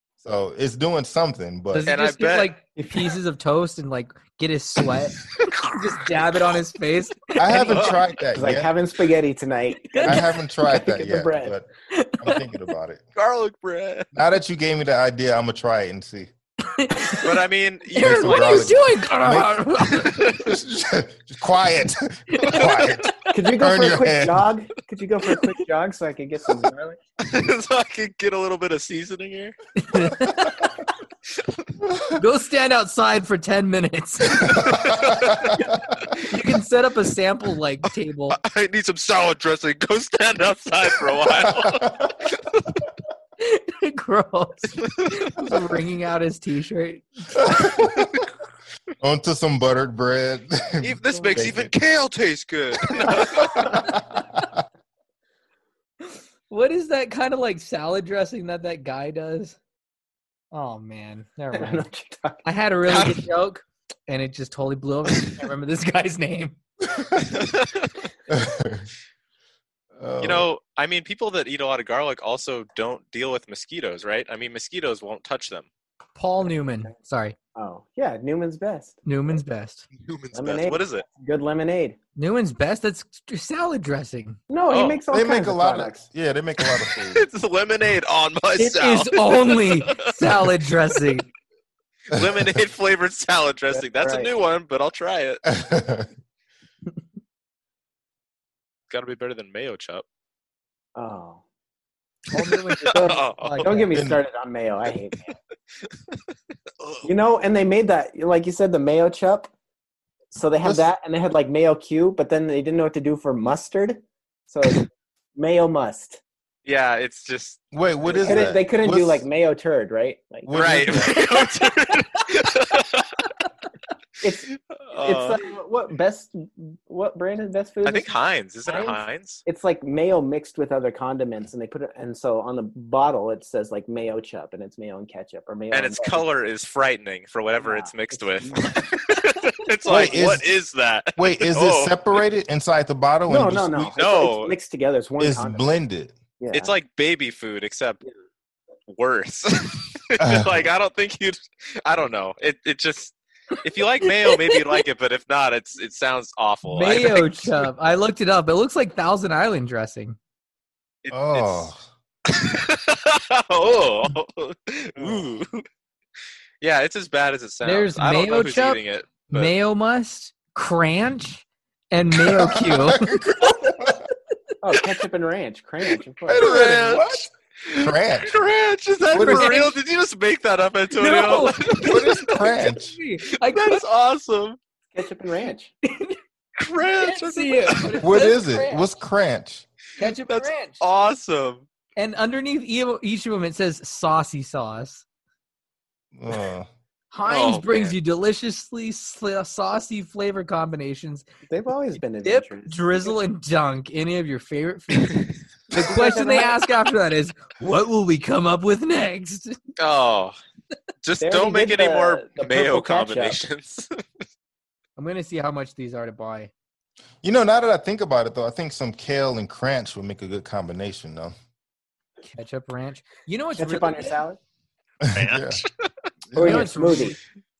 So it's doing something, but Does he And I just get bet- like pieces of toast and like get his sweat, just dab it on his face? I haven't tried that It's like yet. having spaghetti tonight. I uh, haven't tried Gotta that get the yet, bread. but I'm thinking about it. garlic bread. Now that you gave me the idea, I'm gonna try it and see. But I mean, Make you're some what like, are you garlic. doing? Just quiet, quiet. Could you go Turn for a your quick head. jog? Could you go for a quick jog so I could get some garlic? so I could get a little bit of seasoning here. Go stand outside for ten minutes. You can set up a sample like table. I need some salad dressing. Go stand outside for a while. Gross. Just wringing out his t-shirt. Onto some buttered bread. Even- this makes even Bacon. kale taste good. What is that kind of like salad dressing that that guy does? Oh man, I never don't know mind. what you're talking. I had a really good joke, and it just totally blew up. I can't remember this guy's name. Oh, you know, I mean, people that eat a lot of garlic also don't deal with mosquitoes, right? I mean, mosquitoes won't touch them. Paul Newman. Sorry, Oh yeah, Newman's best. Newman's best. Um, Humans Lemonade. What is it? Good lemonade. Newman's best. That's salad dressing. No, he Oh, makes all they kinds make a of lot products. of yeah, they make a lot of food. It's lemonade on my It salad. is only salad dressing. lemonade flavored salad dressing. That's, a That's right. new one, but I'll try it. It's got to be better than mayo chop. Oh, Paul Newman just- like, don't get me Didn't- started on mayo. I hate mayo. You know, and they made that like you said the mayo chup. So they had This- that, and they had like mayo Q, but then they didn't know what to do for mustard. So it's mayo must. yeah, it's just Wait, what is Couldn't- that? They couldn't What's- do like mayo turd, right? Like what is right. that? it's It's Uh, like what best what brand is best food? I think is? Heinz. Isn't it Heinz? Heinz? it's like mayo mixed with other condiments, and they put it. And so on the bottle, it says like mayo chup, and it's mayo and ketchup or mayo. And its butter. color is frightening for whatever it's Yeah, mixed it's with. it's like, is- what is that? Wait, is Oh. it separated inside the bottle? No, and no, just no, It's- No. It's mixed together. It's one It's condiment. blended. yeah. It's like baby food, except worse. like I don't think you'd. I don't know. It it just. If you like mayo, maybe you like it, but if not, it's it sounds awful. I think Mayo chub. I looked it up. It looks like Thousand Island dressing. it- Oh, it's- oh. Ooh. Yeah, it's as bad as it sounds. There's I don't mayo know who's chop, eating it. But- Mayo must, cranch, and mayo cube. oh, ketchup and ranch, ranch, of course. Wait a minute, Ranch. Ranch. Ranch. Is that What for is- real? Did you just make that up, Antonio? No. what is cranch? I that can't is awesome. ketchup and ranch. Ranch. see it. but it What says is it? cranch. What's cranch? ketchup and That's ranch? awesome. And underneath e- each of them, it says saucy sauce. Uh, Heinz Oh, brings man. you deliciously sli- saucy flavor combinations. They've always been Dip, adventurous. drizzle, and dunk any of your favorite foods. The question they ask after that is, what will we come up with next? Oh, just They already don't make did any the- more the purple mayo ketchup. combinations. I'm gonna see how much these are to buy. You know, now that I think about it, though, I think some kale and crunch would make a good combination, though. Ketchup ranch. You know what's Ketchup really on your good? salad You yeah. or in know your what's really- Oh, smoothie.